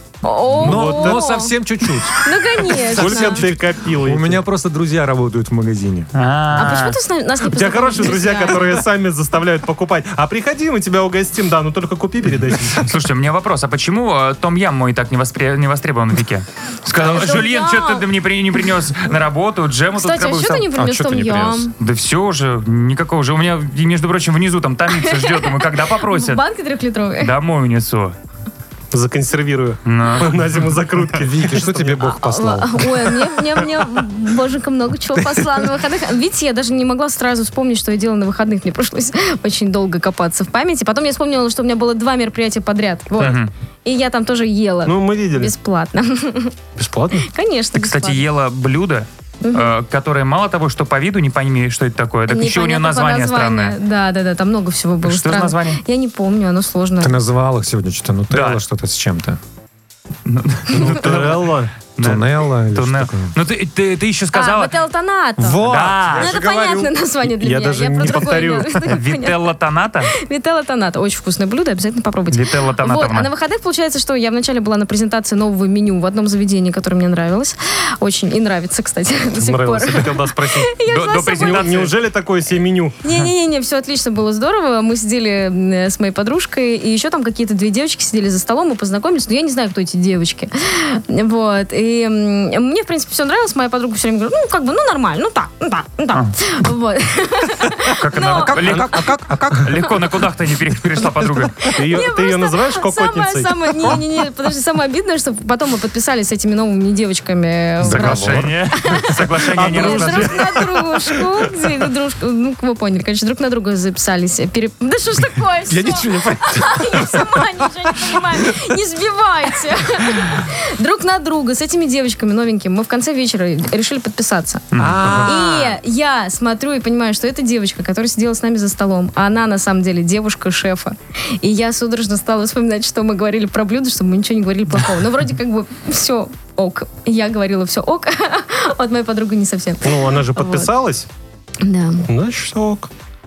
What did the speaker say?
О, Ну, Но, но совсем чуть-чуть. Ну, конечно. Сколько ты копил? У этих? меня просто друзья работают в магазине. А А, почему ты с нами- нас не У тебя хорошие познакомил? друзья, которые сами заставляют покупать. А приходи, мы тебя угостим, да, но только купи передачи. Слушайте, у меня вопрос. А почему э, Том Ям мой так не, воспре- не востребован в Вике? Сказал, Том Жюльен, Ям!» что ты мне при- не принес на работу, джему тут Кстати, а крабовых что ты сам». не А принес чё ты Том не принёс? Ям? Да все уже, никакого же. У меня, и, между прочим, внизу там томится, ждет. Ему когда В попросят? банке трехлитровой. Домой унесу. Законсервирую Ну. на зиму закрутки. Вики, что тебе Бог послал? Ой, мне, мне, мне, боженька, много чего послал на выходных. Видите, я даже не могла сразу вспомнить, что я делала на выходных. Мне пришлось очень долго копаться в памяти. Потом я вспомнила, что у меня было два мероприятия подряд. Вот. Мгм. И я там тоже ела. Ну, мы видели. Бесплатно. Бесплатно? Конечно, Кстати, бесплатно. ела блюдо, э, которое мало того, что по виду не пойми, что это такое, так еще у нее Непонятно по название названию. странное. Да, да, да, там много всего было Что за странного. название? Я не помню, оно сложно. Ты называл их сегодня что-то, нутелла, Да. что-то с чем-то. Ну, Нутелла. Да. Тунелла или Тунел. что такое? Ну ты, ты, ты еще А, сказала... Вителтонато. Вот! Да. Ну, я это понятное название для Я меня. даже про не другое повторю. имела. Понятно. Вителла Тоната? Вителла Тоната. Очень вкусное блюдо, обязательно попробуйте. Вителла Вот, а на Тонатовна. выходных получается, что я вначале была на презентации нового меню в одном заведении, которое мне нравилось. Очень и нравится, кстати, до сих пор. Нравилось, я хотел да спросить. Я До- взяла до с собой- презентации. Не- Неужели такое себе меню? Не-не-не, все отлично было, здорово. Мы сидели э, с моей подружкой, и еще там какие-то две девочки сидели за столом, мы познакомились, но я не знаю, кто эти девочки. Вот. И м, мне, в принципе, все нравилось. Моя подруга все время говорит, ну, как бы, ну, нормально, ну, так, ну, так, ну, так. Вот. Как но- она? А как- лег- А как? А как? Легко на кудах ты не пере- перешла, подруга. Ты ее, ты ее называешь Самое, кокотницей? самое, не, не, не, подожди, самое обидное, что потом мы подписались с этими новыми девочками. в Соглашение. Соглашение не друг разноцветное. на дружку. Где- ну, Дружку. Ну, вы поняли, конечно, друг на друга записались. э, Пере- Да что ж такое? всё? Я ничего не понимаю. Я сама ничего не понимаю. Не сбивайте. Друг на друга с этими девочками новенькими. Мы в конце вечера решили подписаться. И я смотрю и понимаю, что это девочка, которая сидела с нами за столом. А она на самом деле девушка шефа. И я судорожно стала вспоминать, что мы говорили про блюдо, чтобы мы ничего не говорили плохого. Но вроде как бы все ок. И Я говорила все ок. Вот моя подруга не совсем. Ну, она же подписалась. Да. Значит, ок.